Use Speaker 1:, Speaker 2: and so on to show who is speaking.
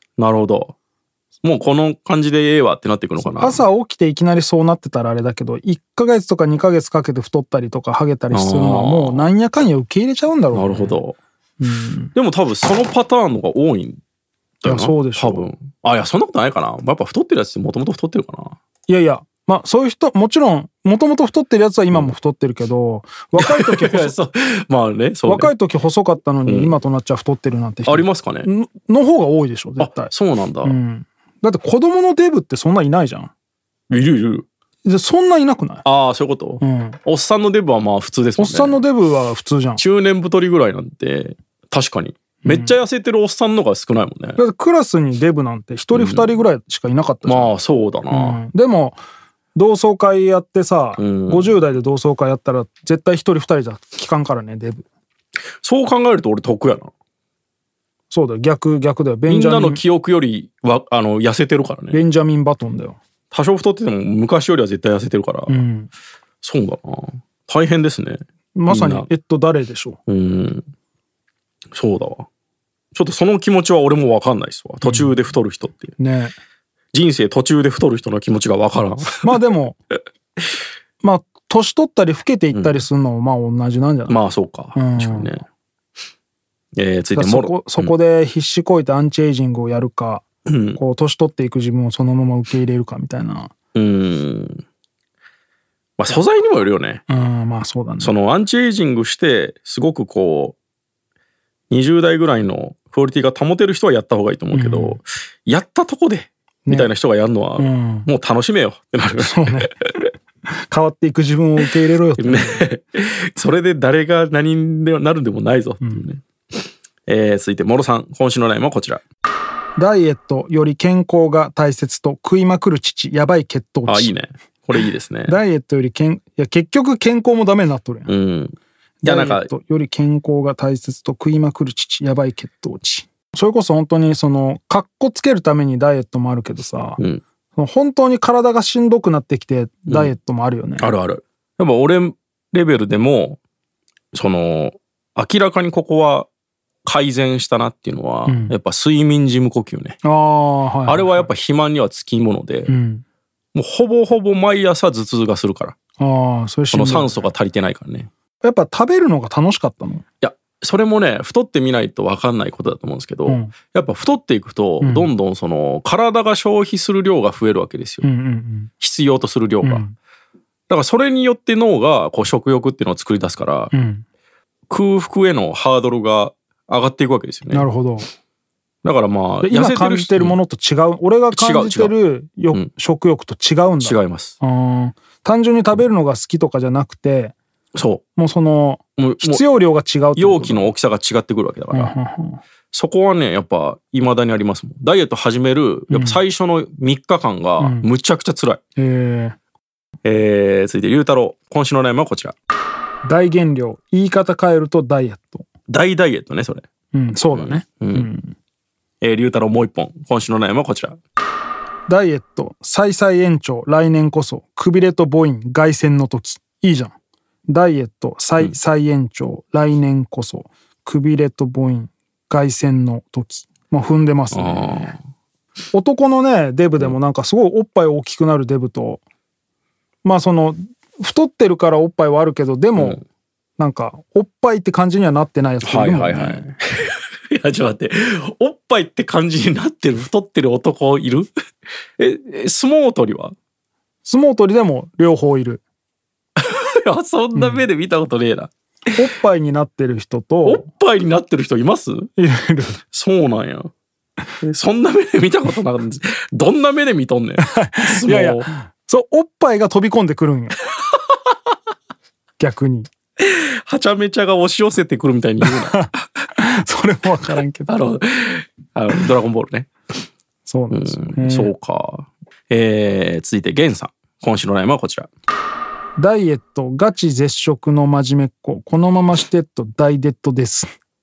Speaker 1: なるほど。もうこの感じでええわってなっていくのかな。
Speaker 2: 朝起きていきなりそうなってたらあれだけど1ヶ月とか2ヶ月かけて太ったりとかハゲたりするのは
Speaker 1: あー
Speaker 2: もうなんやかんや受け入れちゃうんだろうね
Speaker 1: なるほど。
Speaker 2: うん
Speaker 1: でも多分そのパターンのが多いんだよ
Speaker 2: いや
Speaker 1: な。
Speaker 2: そうでしょ
Speaker 1: 多分。あ、いや、そんなことないかな。やっぱ太ってるやつってもともと太ってるかな。
Speaker 2: いやいやまあそういう人もちろんもともと太ってるやつは今も太ってるけど、若い時
Speaker 1: いや
Speaker 2: 細
Speaker 1: そうまあね、そうね
Speaker 2: 若い時細かったの
Speaker 1: うん
Speaker 2: に今となっちゃ太ってるなんて人
Speaker 1: ありますかね。
Speaker 2: のの方が多いでしょ
Speaker 1: あ
Speaker 2: 絶対、
Speaker 1: そうなんだ。
Speaker 2: うん、だって子供のデブってそんないないじゃん
Speaker 1: いるいる。
Speaker 2: でそんないなくない、
Speaker 1: ああ、そういうこと、
Speaker 2: うん、
Speaker 1: おっさんのデブはまあ普通です
Speaker 2: お
Speaker 1: も
Speaker 2: っ
Speaker 1: んね。
Speaker 2: さんのデブは普通じゃんだ
Speaker 1: 中年太りぐらいなんて、確かに。めっちゃ痩せてるおっさんの方が少ないもんね。
Speaker 2: ってクラスにデブなんて一人二人ぐらいしかいなかったじゃん、
Speaker 1: まあそうだ
Speaker 2: う
Speaker 1: な。
Speaker 2: んでも同窓会やってさ、
Speaker 1: うん
Speaker 2: 50代で同窓会やったら絶対一人二人じゃ効かんからねデブ
Speaker 1: そう考えると俺得やな。
Speaker 2: そうだよ逆逆だよベ
Speaker 1: み
Speaker 2: ン
Speaker 1: ん
Speaker 2: ジャ
Speaker 1: な
Speaker 2: ミン
Speaker 1: の記憶よりは、あの、痩せてるからね。
Speaker 2: ベンジャミン・バトンだよ、
Speaker 1: 多少太ってても昔よりは絶対痩せてるから。
Speaker 2: うん、
Speaker 1: そうだな。大変ですね。
Speaker 2: まさ
Speaker 1: みん
Speaker 2: に
Speaker 1: な
Speaker 2: えっと誰でしょ
Speaker 1: うん。そうだわ。ちょっとその気持ちは俺もわかんないっすわ。途中で太る人っていう。
Speaker 2: うねえ
Speaker 1: 人生途中で太る人の気持ちがわからん。
Speaker 2: まあでも まあ年取ったり老けていったりするのもまあ同じなんじゃない、
Speaker 1: まあそうか。確
Speaker 2: うん
Speaker 1: かにね。えー、つい
Speaker 2: だ
Speaker 1: て
Speaker 2: から
Speaker 1: も
Speaker 2: そ
Speaker 1: ろ
Speaker 2: こそこで必死こいてアンチエイジングをやるか、
Speaker 1: うん
Speaker 2: こう年取っていく自分をそのまま受け入れるかみたいな
Speaker 1: うん。まあ素材にもよるよね。
Speaker 2: うんまあそうだね
Speaker 1: そのアンチエイジングして、すごくこう、20代ぐらいのクオリティが保てる人はやった方がいいと思うけど、
Speaker 2: うん
Speaker 1: やったとこで、みたいな人がやるのは、
Speaker 2: うん
Speaker 1: もう楽しめよってなる。
Speaker 2: そうね 変わっていく自分を受け入れろよって
Speaker 1: ね、それで誰が何になるでもないぞっていうね、えー続いてもろさん今週のラインはこちら
Speaker 2: ダイエットより健康が大切と食いまくる父やばい血糖値
Speaker 1: あいいねこれいいですね
Speaker 2: ダイエットよりけんいや結局健康もダメになっとるやん、
Speaker 1: うんいやなん
Speaker 2: ダイ
Speaker 1: か
Speaker 2: エットより健康が大切と食いまくる父やばい血糖値それこそ本当にそのかっこつけるためにダイエットもあるけどさ、
Speaker 1: うん
Speaker 2: その本当に体がしんどくなってきてダイエットもあるよね、
Speaker 1: あるあるやっぱ俺レベルでもその明らかにここは改善したなっていうのは、
Speaker 2: うん
Speaker 1: やっぱ睡眠時無呼吸ね
Speaker 2: ああはい
Speaker 1: あれはやっぱ肥満にはつきもので、
Speaker 2: うん
Speaker 1: もうほぼほぼ毎朝頭痛がするから
Speaker 2: ああそれし
Speaker 1: そ
Speaker 2: んど
Speaker 1: の
Speaker 2: い
Speaker 1: 酸素が足りてないからね
Speaker 2: やっぱ食べるのが楽しかったの
Speaker 1: いやそれもね太ってみないと分かんないことだと思うんですけど、
Speaker 2: うん
Speaker 1: やっぱ太っていくと、
Speaker 2: うん
Speaker 1: どんどんその体が消費する量が増えるわけですよ、
Speaker 2: うんうん
Speaker 1: 必要とする量
Speaker 2: う
Speaker 1: が、
Speaker 2: んう
Speaker 1: だ
Speaker 2: ん
Speaker 1: からそれによって脳がこう食欲っていうのを作り出すから、
Speaker 2: うん
Speaker 1: 空腹へのハードルが上がっていくわけですよね
Speaker 2: なるほど
Speaker 1: だからまあ
Speaker 2: で今感じてるものと違う俺が感じてるよ
Speaker 1: うん
Speaker 2: 食欲と違うんだ
Speaker 1: 違います
Speaker 2: うん単純に食べるのが好きとかじゃなくて
Speaker 1: そ
Speaker 2: もうその
Speaker 1: うもう
Speaker 2: 必
Speaker 1: もう
Speaker 2: 要量が違うってこと
Speaker 1: 容器の大きさが違ってくるわけだから、
Speaker 2: うんうんうん
Speaker 1: そこはねやっぱいまだにありますもんダイエット始めるやっぱ最初の3日間が
Speaker 2: うん
Speaker 1: むちゃくちゃ辛い、
Speaker 2: え
Speaker 1: えー、続いて龍太郎今週の悩みはこちら
Speaker 2: ー大減量言い方変えるとダイエット
Speaker 1: 大ダイエットねそれ
Speaker 2: うんそうだね
Speaker 1: うん、
Speaker 2: ん
Speaker 1: えー、龍太郎もう一本今週の悩みはこちら
Speaker 2: ダイエット再々延長来年こそくびれと母音凱旋の時いいじゃんダイエット再再延長、来年こそくびれと母音凱旋の時もう踏んでますね
Speaker 1: あ
Speaker 2: 男のねデブでもなんかすごいおっぱい大きくなるデブとまあその太ってるからおっぱいはあるけどでも、
Speaker 1: うん
Speaker 2: なんかおっぱいって感じにはなってないやつ
Speaker 1: ー
Speaker 2: も
Speaker 1: はい
Speaker 2: るもんね
Speaker 1: はいはい いやちょっと待っておっぱいって感じになってる太ってる男いる ええ相撲取りは
Speaker 2: 相撲取りでも両方いる
Speaker 1: いやそんな目で見たことねえな、
Speaker 2: おっぱいになってる人
Speaker 1: おっ
Speaker 2: と
Speaker 1: ぱいになってる人います
Speaker 2: いるいる
Speaker 1: そうなんや。そんな目で見たことなかったんです。どんな目で見と んねん。相撲
Speaker 2: いやいやそうおっぱいが飛び込んでくるんよ 逆に
Speaker 1: はちゃめちゃが押し寄せてくるみたいに言う な。
Speaker 2: それも分からんけど
Speaker 1: あの、あのドラゴンボールね。
Speaker 2: そうなんですよね、
Speaker 1: そうか。えー、続いて、ゲンさん。今週のライムはこちら。
Speaker 2: ダイエットガチ絶食の真面目っ子このまましてっと大デッドです